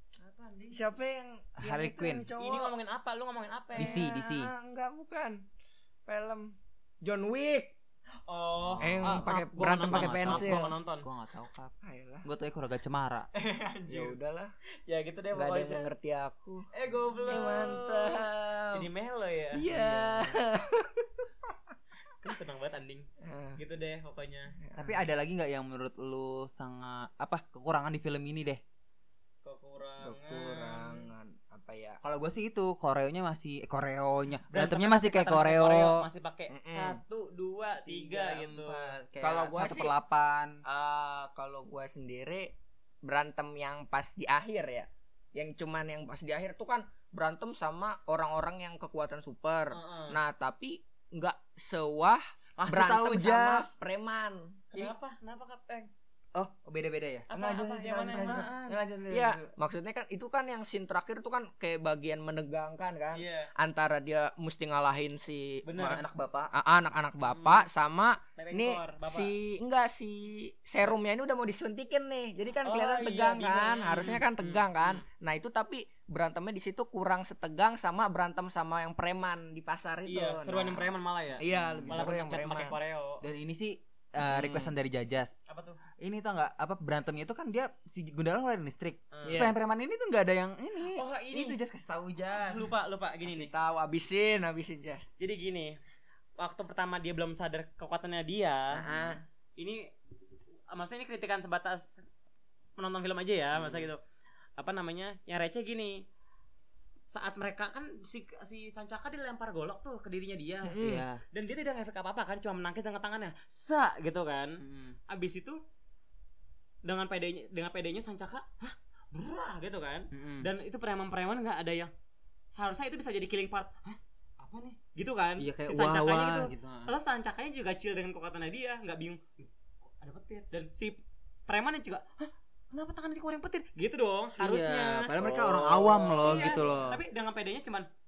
Siapa yang yang Harley itu, Quinn. yang cowok? Ini ngomongin apa? Lu ngomongin apa? Di- DC, Eh, DC. Enggak, bukan. Film John Wick. Oh, Eh, yang pakai- maaf, gua berantem nonton, pakai maaf, pensil. Gua nggak nonton. Gue gak tau kak. Ayolah. Gue tau keluarga cemara. Ah, Ya udahlah, Ya gitu deh enggak ada yang pokoknya. mengerti aku. Eh, goblok. Eh, mantap. Jadi melo ya. Iya. Kan senang banget anding. Ah, Gitu deh pokoknya. Tapi ada lagi nggak yang menurut lu sangat apa kekurangan di film ini deh? Kekurangan. kekurangan apa ya? Kalau gue sih itu koreonya masih eh, koreonya Berantemnya berantemnya masih kayak Kata-kata koreo. masih pakai Mm-mm. satu, dua, tiga Tiga, gitu. Empat, kayak Kalau gua satu sih- per delapan. Eh, kalau gua sendiri berantem yang pas di akhir ya. Yang cuman yang pas di akhir tuh kan berantem sama orang-orang yang kekuatan super. Heeh. Nah, tapi nggak sewah Kasih tahu berantem sama Jas. preman. Kenapa? Kenapa Kapeng? Oh beda-beda ya? Apa, Nggak, apa? lanjut, lanjut, Yang mana, yang lanjut. mana? Nggak, lanjut, lanjut, Iya, lanjut. maksudnya kan itu kan yang scene terakhir tuh kan kayak bagian menegangkan kan. Iya. Antara dia mesti ngalahin si Bener. Hmm. ma- Anak bapak. a- anak-anak bapak sama Pepeng ini Kor, Bapak. si enggak si serumnya ini udah mau disuntikin nih. Jadi kan Oh, kelihatan iya, tegang bingung. kan. Hmm, Harusnya kan hmm, tegang kan. hmm. Nah, itu tapi berantemnya di situ kurang setegang sama berantem sama yang preman di pasar itu. Iya, seruan Nah, yang preman malah ya. Iya, lebih Malah seru yang pencet preman. pakai koreo. Dan ini sih eh, Hmm. requestan dari Jajas. Apa tuh? Ini tau nggak apa berantemnya itu kan dia si Gundala ngeluarin listrik. Eh, Iya. Supaya preman ini tuh nggak ada yang ini. Oh, ini. Itu Jas kasih tahu Hmm. Jas. Lupa, lupa gini nih. Ah, Kasih tahu habisin, habisin Jas. Jadi gini, waktu pertama dia belum sadar kekuatannya dia, Heeh. ini maksudnya ini kritikan sebatas menonton film aja ya, Hmm. maksudnya gitu. Apa namanya? Yang receh gini. Saat mereka kan si si Sancaka dilempar golok tuh ke dirinya dia. Iya. Dan dia tidak ngefek apa-apa kan, cuma menangkis dengan tangannya. Sa gitu Hmm. kan. Mm. Abis itu dengan pedenya dengan pedenya Sancaka, hah, berah gitu kan. Mm-mm. Dan itu preman-preman nggak ada yang seharusnya itu bisa jadi killing part. Hah? Apa nih? Gitu kan. Iya kayak Si wah Sancakanya wah gitu. gitu. Terus tancaknya juga chill dengan kekuatannya dia, nggak bingung. "Ih, kok Ada petir dan si preman yang juga, "Hah? Kenapa tangan dikeluarin petir?" Gitu dong, Iya, harusnya. padahal mereka Oh. orang awam loh Iya, gitu loh. Tapi dengan pedenya cuman